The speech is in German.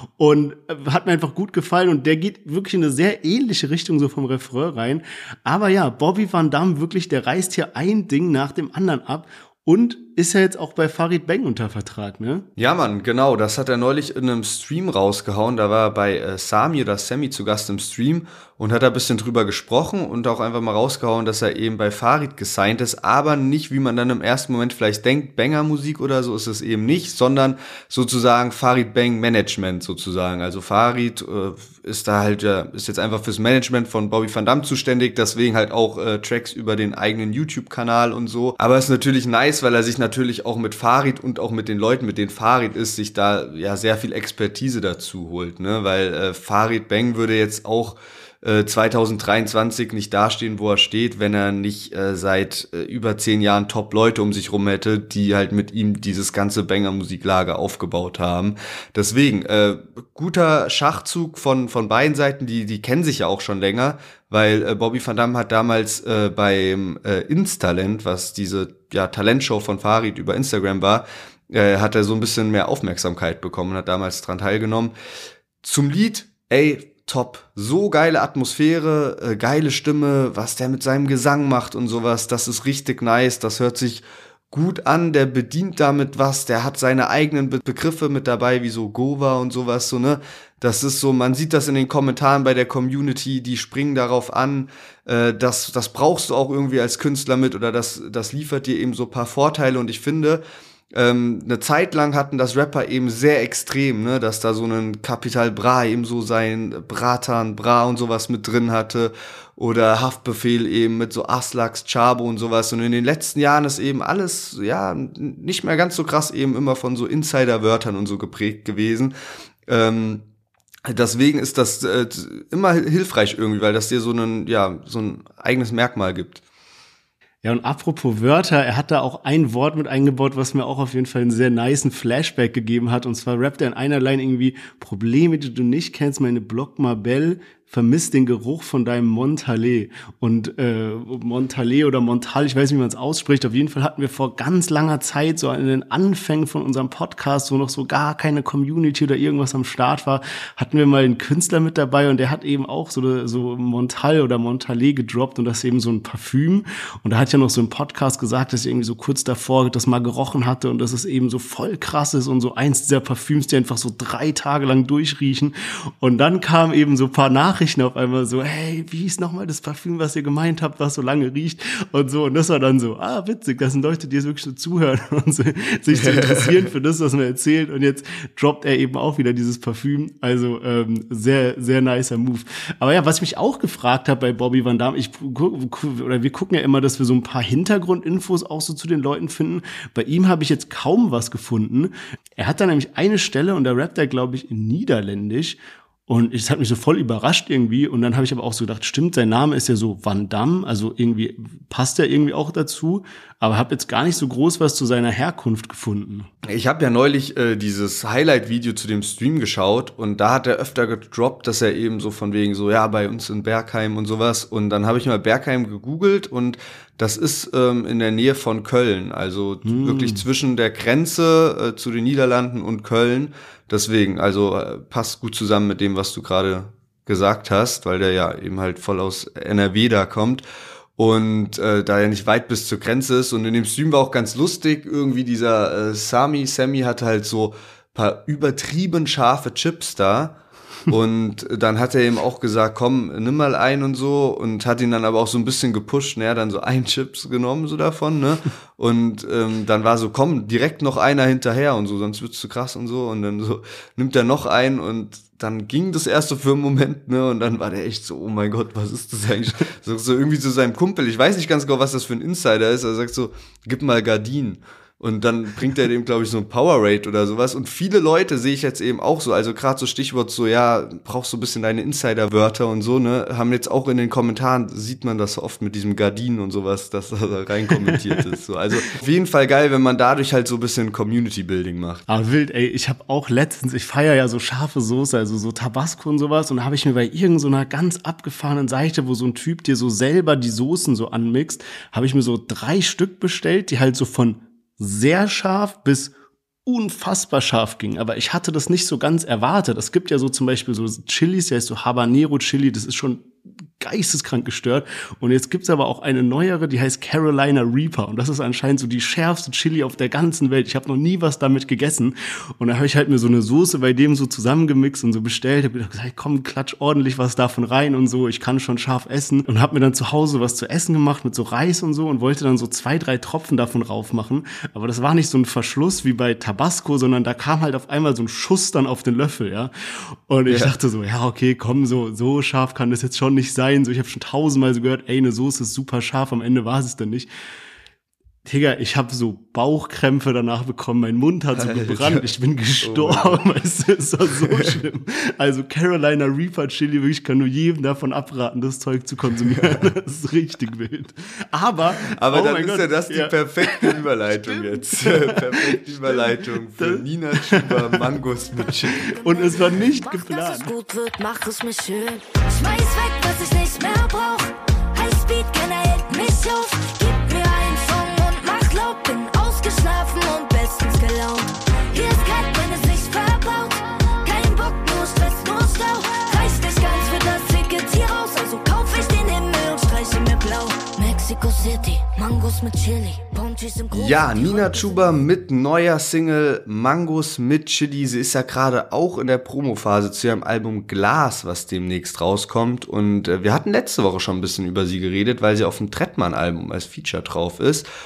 Und äh, hat mir einfach gut gefallen. Und der geht wirklich in eine sehr ähnliche Richtung so vom Refrain rein. Aber ja, Bobby Van Damme wirklich, der reißt hier ein Ding nach dem anderen ab. Und ist ja jetzt auch bei Farid Bang unter Vertrag, ne? Ja, Mann, genau. Das hat er neulich in einem Stream rausgehauen. Da war er bei äh, Sami oder Sammy zu Gast im Stream und hat da ein bisschen drüber gesprochen und auch einfach mal rausgehauen, dass er eben bei Farid gesigned ist, aber nicht, wie man dann im ersten Moment vielleicht denkt, Banger-Musik oder so ist es eben nicht, sondern sozusagen Farid Bang Management sozusagen. Also Farid äh, ist da halt ja, ist jetzt einfach fürs Management von Bobby Van Damme zuständig, deswegen halt auch äh, Tracks über den eigenen YouTube-Kanal und so. Aber ist natürlich nice, weil er sich natürlich auch mit Farid und auch mit den Leuten, mit denen Farid ist, sich da ja sehr viel Expertise dazu holt, ne? Weil äh, Farid Bang würde jetzt auch äh, 2023 nicht dastehen, wo er steht, wenn er nicht äh, seit äh, über zehn Jahren Top-Leute um sich rum hätte, die halt mit ihm dieses ganze Banger-Musiklager aufgebaut haben. Deswegen, äh, guter Schachzug von, von beiden Seiten, die, die kennen sich ja auch schon länger, weil äh, Bobby Van Damme hat damals äh, beim äh, Instalent, was diese ja, Talentshow von Farid über Instagram war, äh, hat er so ein bisschen mehr Aufmerksamkeit bekommen, hat damals dran teilgenommen. Zum Lied, ey, top. So geile Atmosphäre, äh, geile Stimme, was der mit seinem Gesang macht und sowas, das ist richtig nice, das hört sich gut an, der bedient damit was, der hat seine eigenen Be Begriffe mit dabei, wie so Gova und sowas, so, ne? Das ist so, man sieht das in den Kommentaren bei der Community, die springen darauf an, äh, das, das brauchst du auch irgendwie als Künstler mit oder das, das liefert dir eben so paar Vorteile und ich finde, ähm, eine Zeit lang hatten das Rapper eben sehr extrem, ne, dass da so ein Capital Bra eben so sein Bratan, Bra und sowas mit drin hatte oder Haftbefehl eben mit so Aslax, Chabo und sowas und in den letzten Jahren ist eben alles, ja, nicht mehr ganz so krass eben immer von so Insider-Wörtern und so geprägt gewesen. Ähm, deswegen ist das äh, immer hilfreich irgendwie, weil das dir so ein, ja, so ein eigenes Merkmal gibt. Ja, und apropos Wörter, er hat da auch ein Wort mit eingebaut, was mir auch auf jeden Fall einen sehr niceen Flashback gegeben hat. Und zwar rappt er in einer Line irgendwie Probleme, die du nicht kennst, meine Block Marbell, vermisst den Geruch von deinem Montalé. Und äh, Montalé oder Montal, ich weiß nicht, wie man es ausspricht. Auf jeden Fall hatten wir vor ganz langer Zeit, so in den Anfängen von unserem Podcast, wo noch so gar keine Community oder irgendwas am Start war, hatten wir mal einen Künstler mit dabei und der hat eben auch so, so Montal oder Montalé gedroppt und das ist eben so ein Parfüm. Und da hat ja noch so ein Podcast gesagt, dass ich irgendwie so kurz davor das mal gerochen hatte und dass es eben so voll krass ist und so eins dieser Parfüms, die einfach so drei Tage lang durchriechen. Und dann kam eben so paar Nachrichten Nachrichten auf einmal so, hey, wie ist nochmal das Parfüm, was ihr gemeint habt, was so lange riecht und so. Und das war dann so, ah, witzig, das sind Leute, die jetzt wirklich so zuhören und so, sich zu interessieren für das, was man erzählt. Und jetzt droppt er eben auch wieder dieses Parfüm. Also ähm, sehr, sehr nicer Move. Aber ja, was ich mich auch gefragt habe bei Bobby Van Damme, ich oder wir gucken ja immer, dass wir so ein paar Hintergrundinfos auch so zu den Leuten finden. Bei ihm habe ich jetzt kaum was gefunden. Er hat da nämlich eine Stelle und da rappt er, glaube ich, in Niederländisch. Und es hat mich so voll überrascht irgendwie. Und dann habe ich aber auch so gedacht, stimmt, sein Name ist ja so Van Damme, also irgendwie passt er irgendwie auch dazu. Aber habe jetzt gar nicht so groß was zu seiner Herkunft gefunden. Ich habe ja neulich äh, dieses Highlight-Video zu dem Stream geschaut und da hat er öfter gedroppt, dass er eben so von wegen so, ja, bei uns in Bergheim und sowas. Und dann habe ich mal Bergheim gegoogelt und das ist ähm, in der Nähe von Köln, also hm. wirklich zwischen der Grenze äh, zu den Niederlanden und Köln. Deswegen, also äh, passt gut zusammen mit dem, was du gerade gesagt hast, weil der ja eben halt voll aus NRW da kommt und äh, da er nicht weit bis zur Grenze ist. Und in dem Stream war auch ganz lustig, irgendwie dieser äh, Sami, Sammy hatte halt so paar übertrieben scharfe Chips da und dann hat er ihm auch gesagt, komm, nimm mal ein und so und hat ihn dann aber auch so ein bisschen gepusht. Ne? Er hat dann so ein Chips genommen so davon, ne? Und ähm, dann war so, komm, direkt noch einer hinterher und so, sonst wird's zu krass und so. Und dann so nimmt er noch ein und dann ging das erste für einen Moment, ne? Und dann war der echt so, oh mein Gott, was ist das eigentlich? So, so irgendwie zu seinem Kumpel. Ich weiß nicht ganz genau, was das für ein Insider ist. Er sagt so, gib mal Gardinen. Und dann bringt er dem, glaube ich, so ein Power Rate oder sowas. Und viele Leute sehe ich jetzt eben auch so. Also gerade so Stichwort so, ja, brauchst du ein bisschen deine Insider-Wörter und so, ne? Haben jetzt auch in den Kommentaren, sieht man das so oft mit diesem Gardinen und sowas, dass da rein kommentiert ist. So. Also auf jeden Fall geil, wenn man dadurch halt so ein bisschen Community-Building macht. Ah, wild, ey. Ich habe auch letztens, ich feiere ja so scharfe Soße, also so Tabasco und sowas. Und da habe ich mir bei irgendeiner so ganz abgefahrenen Seite, wo so ein Typ dir so selber die Soßen so anmixt, habe ich mir so drei Stück bestellt, die halt so von sehr scharf bis unfassbar scharf ging. Aber ich hatte das nicht so ganz erwartet. Es gibt ja so zum Beispiel so Chilis, der heißt so Habanero Chili, das ist schon geisteskrank gestört. Und jetzt gibt's aber auch eine neuere, die heißt Carolina Reaper. Und das ist anscheinend so die schärfste Chili auf der ganzen Welt. Ich habe noch nie was damit gegessen. Und da habe ich halt mir so eine Soße bei dem so zusammengemixt und so bestellt. Hab gesagt, komm, klatsch ordentlich was davon rein und so. Ich kann schon scharf essen. Und habe mir dann zu Hause was zu essen gemacht mit so Reis und so und wollte dann so zwei, drei Tropfen davon rauf machen. Aber das war nicht so ein Verschluss wie bei Tabasco, sondern da kam halt auf einmal so ein Schuss dann auf den Löffel, ja. Und ich ja. dachte so, ja, okay, komm, so, so scharf kann das jetzt schon nicht sein. So, ich habe schon tausendmal so gehört, ey, eine Soße ist super scharf, am Ende war es dann nicht. Digga, ich habe so Bauchkrämpfe danach bekommen, mein Mund hat so gebrannt, ich bin gestorben, oh es ist so schlimm. Also Carolina Reaper Chili, wirklich kann nur jedem davon abraten, das Zeug zu konsumieren. Das ist richtig wild. Aber, aber oh dann ist Gott, ja das die ja. perfekte Überleitung jetzt. perfekte Überleitung für das Nina Schuber Mangos mit Chili. Und es war nicht mach, geplant. Dass es gut wird, mach es mir schön. Schmeiß weg, was ich nicht Ja, Nina Chuba mit neuer Single Mangos mit Chili. Sie ist ja gerade auch in der Promophase zu ihrem Album Glas, was demnächst rauskommt. Und äh, wir hatten letzte Woche schon ein bisschen über sie geredet, weil sie auf dem Trettmann-Album als Feature drauf ist.